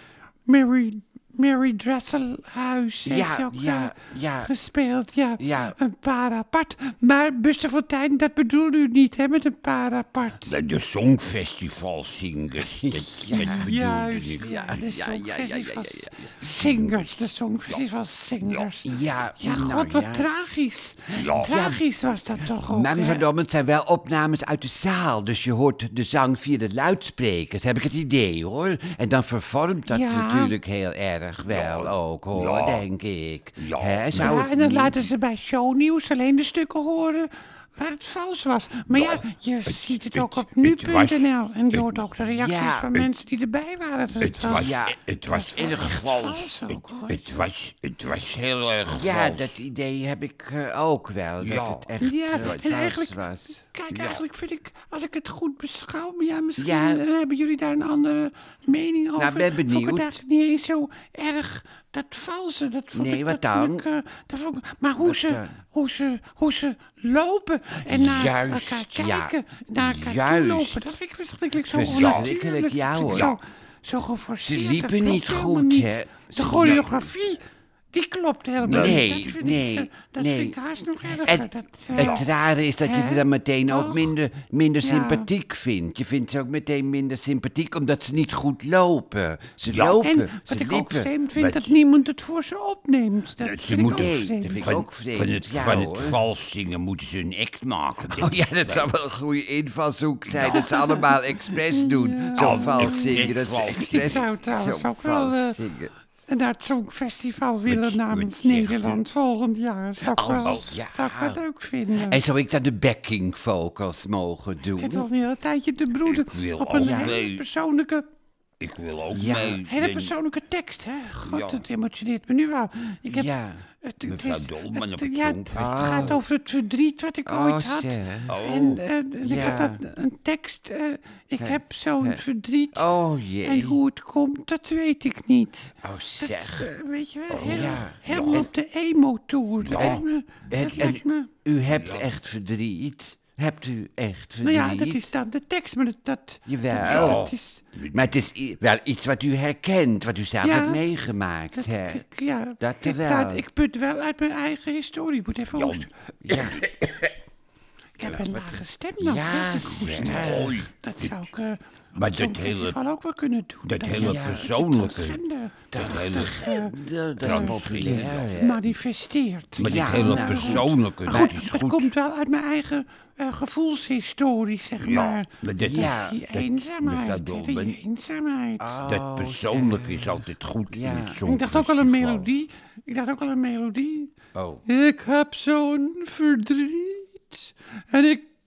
Mary, Mary Dresselhuis heeft Ja, hij ook ja, eh, ja. gespeeld. Ja. Ja. een paar apart. Maar Buster Fonteyn, dat bedoelde u niet, hè, met een paar apart. De, de Songfestivalzingers. Dat, dat bedoelde Juist, ik. ja, de ja, ja, ja, ja, ja, ja. songfestivals singers, de songfestivals singers. Ja, Ja, nou, god, wat ja. tragisch. Ja. Tragisch was dat toch ook, Maar hè? verdomme, het zijn wel opnames uit de zaal. Dus je hoort de zang via de luidsprekers, heb ik het idee hoor. En dan vervormt dat Ja. natuurlijk heel erg wel ook hoor, Ja. denk ik. Ja. Hè, zou Ja, nou het en dan niet- laten ze bij shownieuws alleen de stukken horen waar het vals was. Maar ja, je ziet het, het- ook op het was- nu.nl. En je hoort ook de reacties ja, van het- mensen die erbij waren. Dat Het het was, Ja. het was erg vals. vals ook, hoor. Het, het was, het was heel erg Ja, vals. dat idee heb ik eh, ook wel. Dat Ja. het echt Ja, eh, en vals eigenlijk- was. Kijk, eigenlijk vind ik, als ik het goed beschouw, maar ja, misschien Ja. Nou, eh, hebben jullie daar een andere mening over. ben Vond ik benieuwd. het eigenlijk niet eens zo erg, dat valse. Dat vond Nee, ik, wat dat vond dan? ik, eh, dat vond ik- maar hoe ze, hoe, ze, hoe ze lopen en naar Juist, elkaar ja. kijken, naar elkaar toe Juist. lopen, dat vind ik verschrikkelijk zo Verschrikkelijk, onnatuurlijk. ja, Dat vind ik hoor. Zo, zo geforceerd. Ze dat liepen klopt niet helemaal goed, niet. hè. De Ze- choreografie, die klopt helemaal Nee, niet. Dat vind nee, ik, eh, dat nee. vind ik haast nog erger. Het, dat, eh, het rare is dat je ze Hè? dan meteen ook Toch? minder, minder Ja. sympathiek vindt. Je vindt ze ook meteen minder sympathiek omdat ze niet goed lopen. Ze lopen, En ze wat ik ook liepen. vreemd vind, Wat- dat niemand het voor ze opneemt. Dat Dat vind ze ik ook moeten, Nee, dat vreemd. vind ik van, ook vreemd. Van het, Ja, van hoor. het vals zingen moeten ze een act maken. Oh ja, dat zou wel een goede invalshoek zijn. Dat ze allemaal expres doen. Zo Nou, vals echt zingen. Dat ze vals. expres Ik zou trouwens zo ook wel, vals eh, zingen. En naar het Songfestival willen met namens zeggen. Nederland volgend jaar. Zou ik, Oh, wel, oh, ja. zou ik wel leuk vinden. En zou ik dan de backing vocals mogen ik zit doen? al een hele tijdje te broeden Ik wil op een ook hele mee. persoonlijke, Ik wil ook Ja. mee. hele zingen. persoonlijke tekst. Hè? God, Ja. het emotioneert me nu al. Ik heb, Ja. het, het, Mevrouw is, Dolman het, op het ja, het Songfestival. gaat over het verdriet wat ik ooit Oh, had. zeg. Oh. En eh, en ik had Ja. dat, een tekst. eh, ik heb zo'n verdriet. Oh jee. En hoe het komt, dat weet ik niet. Oh Dat, zeg. eh, weet je Oh, wel, heel- ja. helemaal op de emo-tour. Dat lijkt me... En- dat en lijkt me- u hebt echt verdriet. Hebt u echt nou verdriet? ja, dat is dan de tekst, maar dat... dat Jawel. Dat is... Maar het is i- wel iets wat u herkent, wat u zelf Ja. hebt meegemaakt. Dat, hè? ik, ja, Dat ik, wel. praat- ik put wel uit mijn eigen historie. Ik moet even hoesten. Ja. Ik heb een lage stem nog. Ja, Ja, ik zeg. hoest. Oei. Dat zou ik eh Maar op dat zo'n hele- festival ook wel kunnen doen. Dat je- hele je persoonlijke- transgender- Dat hele, eh, Dat dat is populair. hè? manifesteert. maar dit Ja, hele nou, persoonlijke, Goed, dat is het goed. komt wel uit mijn eigen eh, gevoelshistorie, zeg Ja, maar. maar dit- Ja, die dat- eenzaamheid, mevrouw die Dolman. eenzaamheid. dat persoonlijke is altijd goed Ja. in het ik dacht ook al een songfestival. melodie. Ik dacht ook al een melodie. Oh. Ik heb zo'n verdriet. En ik...